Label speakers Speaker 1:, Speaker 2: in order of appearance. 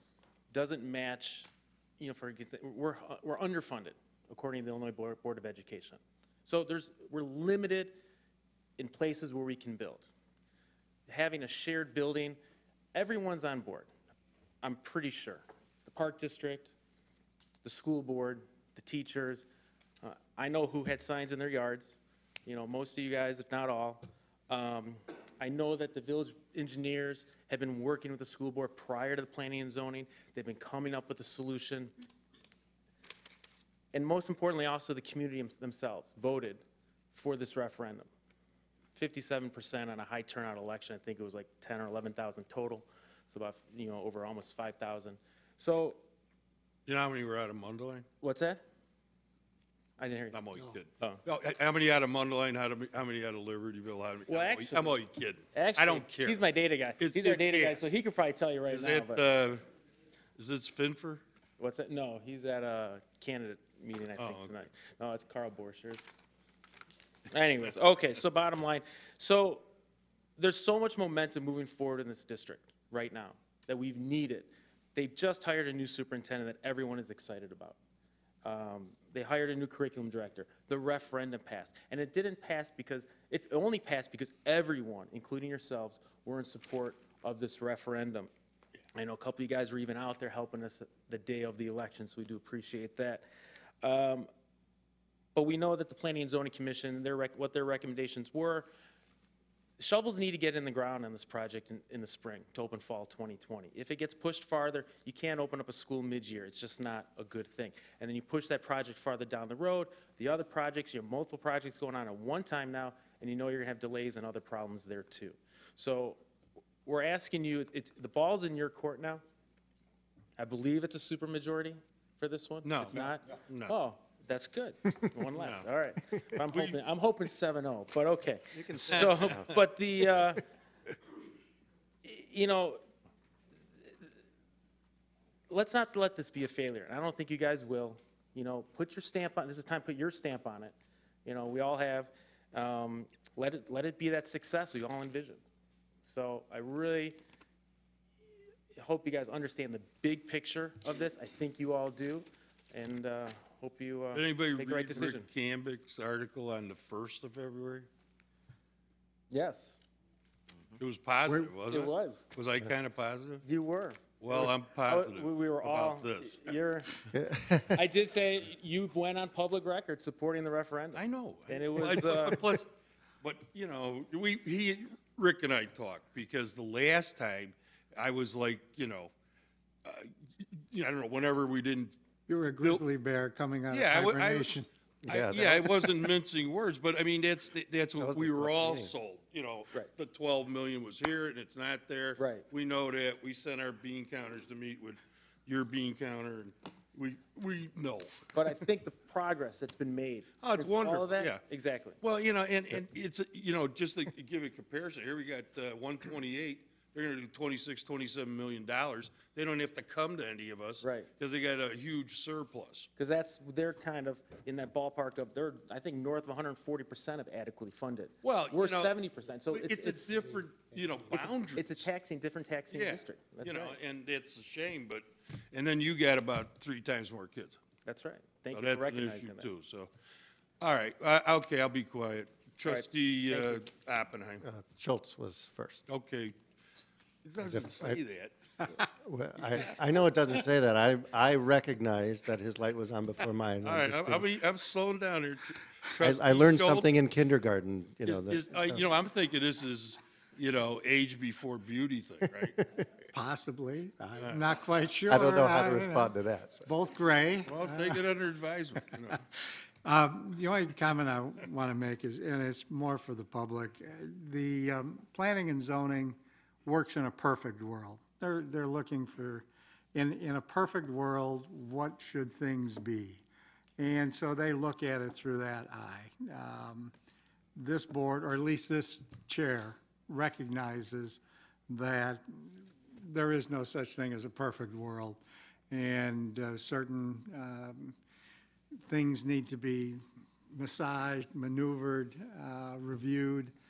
Speaker 1: doesn't match, you know, for, we're, we're underfunded, according to the Illinois Board Board of Education. So there's, we're limited in places where we can build. Having a shared building, everyone's on board, I'm pretty sure. The Park District, the school board, the teachers. Uh, I know who had signs in their yards, you know, most of you guys, if not all. Um, I know that the village engineers have been working with the school board prior to the planning and zoning. They've been coming up with a solution. And most importantly, also the community themselves voted for this referendum. 57% on a high turnout election. I think it was like 10 or 11,000 total. So about, you know, over almost 5,000. So
Speaker 2: You know how many were out of Mundelein?
Speaker 1: What's that? I didn't hear you.
Speaker 2: I'm only kidding.
Speaker 1: Oh.
Speaker 2: No, h- How many out of Mundelein? How many, how many out of Libertyville? How many-
Speaker 1: Well,
Speaker 2: I'm only- I'm
Speaker 1: actually-
Speaker 2: only kidding.
Speaker 1: Actually,
Speaker 2: I don't care.
Speaker 1: He's my data guy.
Speaker 2: It's-
Speaker 1: he's our
Speaker 2: it-
Speaker 1: data guy,
Speaker 2: yes.
Speaker 1: so he could probably tell you right
Speaker 2: Is
Speaker 1: now.
Speaker 2: that,
Speaker 1: but
Speaker 2: uh, is it Finfer?
Speaker 1: what's that? No, he's at a candidate meeting I think
Speaker 2: Oh, okay.
Speaker 1: tonight. No, it's Carl Borchers. Anyways, okay. So bottom line, so there's so much momentum moving forward in this district right now that we've needed. They just hired a new superintendent that everyone is excited about. Um, they hired a new curriculum director. The referendum passed, and it didn't pass because it only passed because everyone, including yourselves, were in support of this referendum. I know a couple of you guys were even out there helping us the day of the election, so we do appreciate that. Um, but we know that the Planning and Zoning Commission, their rec- what their recommendations were, shovels need to get in the ground on this project in, in the spring to open fall 2020. If it gets pushed farther, you can't open up a school mid-year. It's just not a good thing. And then you push that project farther down the road. The other projects, you have multiple projects going on at one time now, and you know you're gonna have delays and other problems there too. So we're asking you, it's, the ball's in your court now. I believe it's a supermajority for this one.
Speaker 2: No.
Speaker 1: It's not?
Speaker 2: No.
Speaker 1: Oh, that's good. One less,
Speaker 2: No.
Speaker 1: all right. But I'm hoping, I'm hoping 7-0, but okay.
Speaker 3: can say
Speaker 1: So, but the, uh, you know, let's not let this be a failure. And I don't think you guys will. You know, put your stamp on. This is time. to Put your stamp on it. You know, we all have. Um, let it let it be that success we all envision. So I really hope you guys understand the big picture of this. I think you all do, and uh, hope you uh,
Speaker 2: Did anybody
Speaker 1: make the right
Speaker 2: read
Speaker 1: decision. Mm-hmm.
Speaker 2: Rick Cambick's article on the 1st of February?
Speaker 1: Yes,
Speaker 2: It was positive,
Speaker 1: it
Speaker 2: wasn't it?
Speaker 1: was.
Speaker 2: Was I kind of positive?
Speaker 1: You were.
Speaker 2: Well, I'm
Speaker 1: I w-
Speaker 2: positive
Speaker 1: we- we were all.
Speaker 2: about this.
Speaker 1: You're. I did say you went on public record supporting the referendum.
Speaker 2: I know.
Speaker 1: And it
Speaker 2: Well, I-
Speaker 1: was, uh,
Speaker 2: Plus, but, you know, we, he, Rick and I talked, because the last time, I was like, you know, uh, y- y- I don't know, whenever we didn't
Speaker 4: You were a grizzly bear coming out of
Speaker 2: Yeah, I wa- I-
Speaker 4: hibernation.
Speaker 2: I-
Speaker 3: Yeah,
Speaker 2: Yeah, I wasn't mincing words, but I mean, that's, the- that's
Speaker 3: was
Speaker 2: what
Speaker 3: the
Speaker 2: we were
Speaker 3: correct
Speaker 2: all
Speaker 3: meaning.
Speaker 2: sold, you know?
Speaker 1: Right.
Speaker 2: The 12 million was here and it's not there.
Speaker 1: Right.
Speaker 2: We know that. We sent our bean counters to meet with your bean counter and we, we know.
Speaker 1: But I think the progress that's been made.
Speaker 2: Oh, it's
Speaker 1: since all of
Speaker 2: wonderful,
Speaker 1: that-
Speaker 2: yeah.
Speaker 1: Exactly.
Speaker 2: Well, you know, and, and it's, you know, just to give a comparison, here we got uh, 128, they're gonna do 26, 27 million dollars. They don't have to come to any of us.
Speaker 1: Right.
Speaker 2: Because they got a huge surplus.
Speaker 1: Because that's, they're kind of in that ballpark of, they're, I think, north of 140% of adequately funded.
Speaker 2: Well, you
Speaker 1: We're
Speaker 2: know,
Speaker 1: 70%, so it's,
Speaker 2: It's a
Speaker 1: it's,
Speaker 2: different, you know,
Speaker 1: it's a-
Speaker 2: boundary.
Speaker 1: it's a taxing, different taxing
Speaker 2: Yeah,
Speaker 1: district. That's
Speaker 2: You know,
Speaker 1: right.
Speaker 2: and it's a shame, but, and then you got about three times more kids.
Speaker 1: That's right. Thank
Speaker 2: So
Speaker 1: you
Speaker 2: that's
Speaker 1: for
Speaker 2: an
Speaker 1: recognizing
Speaker 2: issue
Speaker 1: that.
Speaker 2: too, so. All right, I- okay, I'll be quiet. Trustee
Speaker 1: thank
Speaker 2: uh,
Speaker 1: you.
Speaker 2: Oppenheim,
Speaker 3: Uh, Schultz was first.
Speaker 2: okay. It doesn't
Speaker 3: if
Speaker 2: say that.
Speaker 3: Well, I, I know it doesn't say that. I, I recognize that his light was on before mine.
Speaker 2: All
Speaker 3: I'm
Speaker 2: right,
Speaker 3: just
Speaker 2: I'm-
Speaker 3: being-
Speaker 2: I'm, be- I'm slowing down here. Tr-
Speaker 3: I, I
Speaker 2: Trustee
Speaker 3: learned
Speaker 2: Schultz
Speaker 3: something in kindergarten, you know,
Speaker 2: is-
Speaker 3: that, uh,
Speaker 2: is- I- You know, I'm thinking this is, you know, age before beauty thing, right?
Speaker 4: Possibly. I'm not quite sure.
Speaker 3: I don't know how to
Speaker 4: I
Speaker 3: respond to that.
Speaker 4: Both gray.
Speaker 2: Well, take it under advisement, you know.
Speaker 4: Um, The only comment I want to make is, and it's more for the public, uh, the um, planning and zoning works in a perfect world. They're, they're looking for, in, in a perfect world, what should things be? And so they look at it through that eye. Um, This board, or at least this chair, recognizes that there is no such thing as a perfect world. And uh, certain um, things need to be massaged, maneuvered, uh, reviewed,